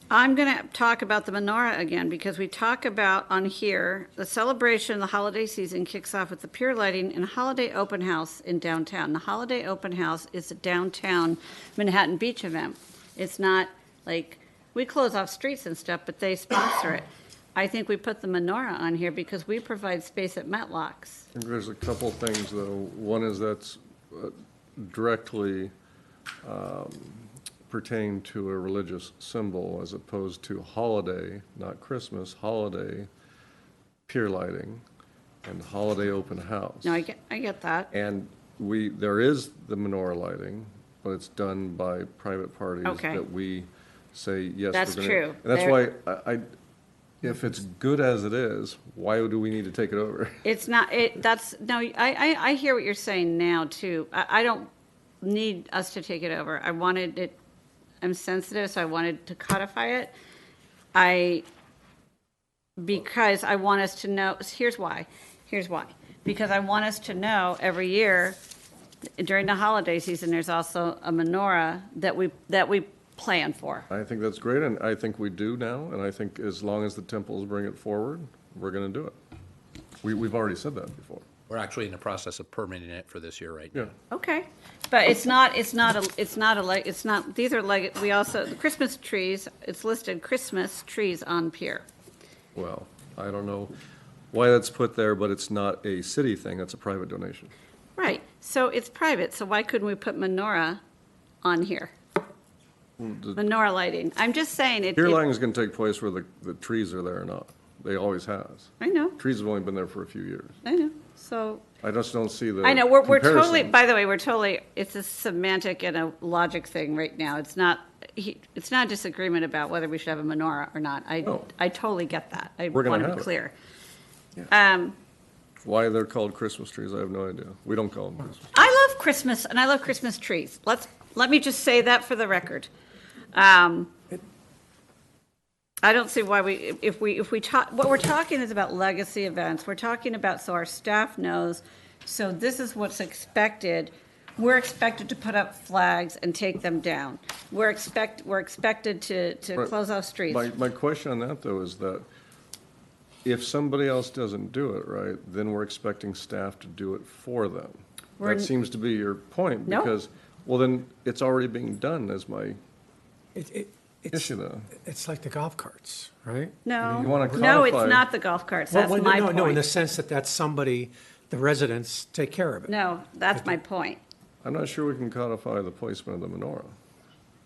I'm going to talk about the menorah again because we talk about on here the celebration of the holiday season kicks off with the Pure Lighting and Holiday Open House in downtown. The Holiday Open House is a downtown Manhattan Beach event. It's not like we close off streets and stuff, but they sponsor it. I think we put the menorah on here because we provide space at Metlocks. I think There's a couple things, though. One is that's uh, directly um, pertaining to a religious symbol as opposed to holiday, not Christmas, holiday pier lighting and holiday open house. No, I get, I get that. And we, there is the menorah lighting, but it's done by private parties. Okay. That we say, yes. we're That's gonna-" true. And that's why There- I, I- if it's good as it is, why do we need to take it over? It's not, it, that's, no, I, I, I hear what you're saying now too. I, I don't need us to take it over. I wanted it, I'm sensitive, so I wanted to codify it. I, because I want us to know, here's why, here's why. Because I want us to know every year during the holiday season, there's also a menorah that we, that we plan for. I think that's great, and I think we do now, and I think as long as the temples bring it forward, we're gonna do it. We, we've already said that before. We're actually in the process of permitting it for this year right now. Yeah, Okay, but it's not, it's not, a it's not a, leg. it's not, these are like, we also, the Christmas trees, it's listed Christmas trees on pier. well, I don't know why that's put there, but it's not a city thing, that's a private donation. Right, so it's private, so why couldn't we put menorah on here? Menorah lighting, I'm just saying it. Pier it- lighting is gonna take place where the, the trees are there or not. They always has. I know, Trees have only been there for a few years. I know, so, I just don't see the I know, we're, we're totally, comparison. by the way, we're totally, it's a semantic and a logic thing right now. It's not, he- it's not a disagreement about whether we should have a menorah or not. I, No. I totally get that, I We're gonna want to have be it. clear. Um, Why they're called Christmas trees, I have no idea. We don't call them Christmas. I love Christmas and I love Christmas trees. Let's, let me just say that for the record. Um, I don't see why we, if we, if we talk, what we're talking is about legacy events. We're talking about, so our staff knows, so this is what's expected. We're expected to put up flags and take them down. We're expect, we're expected to, to Right. close off streets. My, my question on that, though, is that if somebody else doesn't do it right, then we're expecting staff to do it for them. We're n- That seems to be your point, No. because, well, then, it's already being done, is my It, it, it's, issue, though. it's like the golf carts, right? You No, wanna no, it's codify- not the golf carts. Well, That's well, my no, No, in the point. sense that that's somebody, the residents take care of it. No, that's my point. I'm not sure we can codify the placement of the menorah.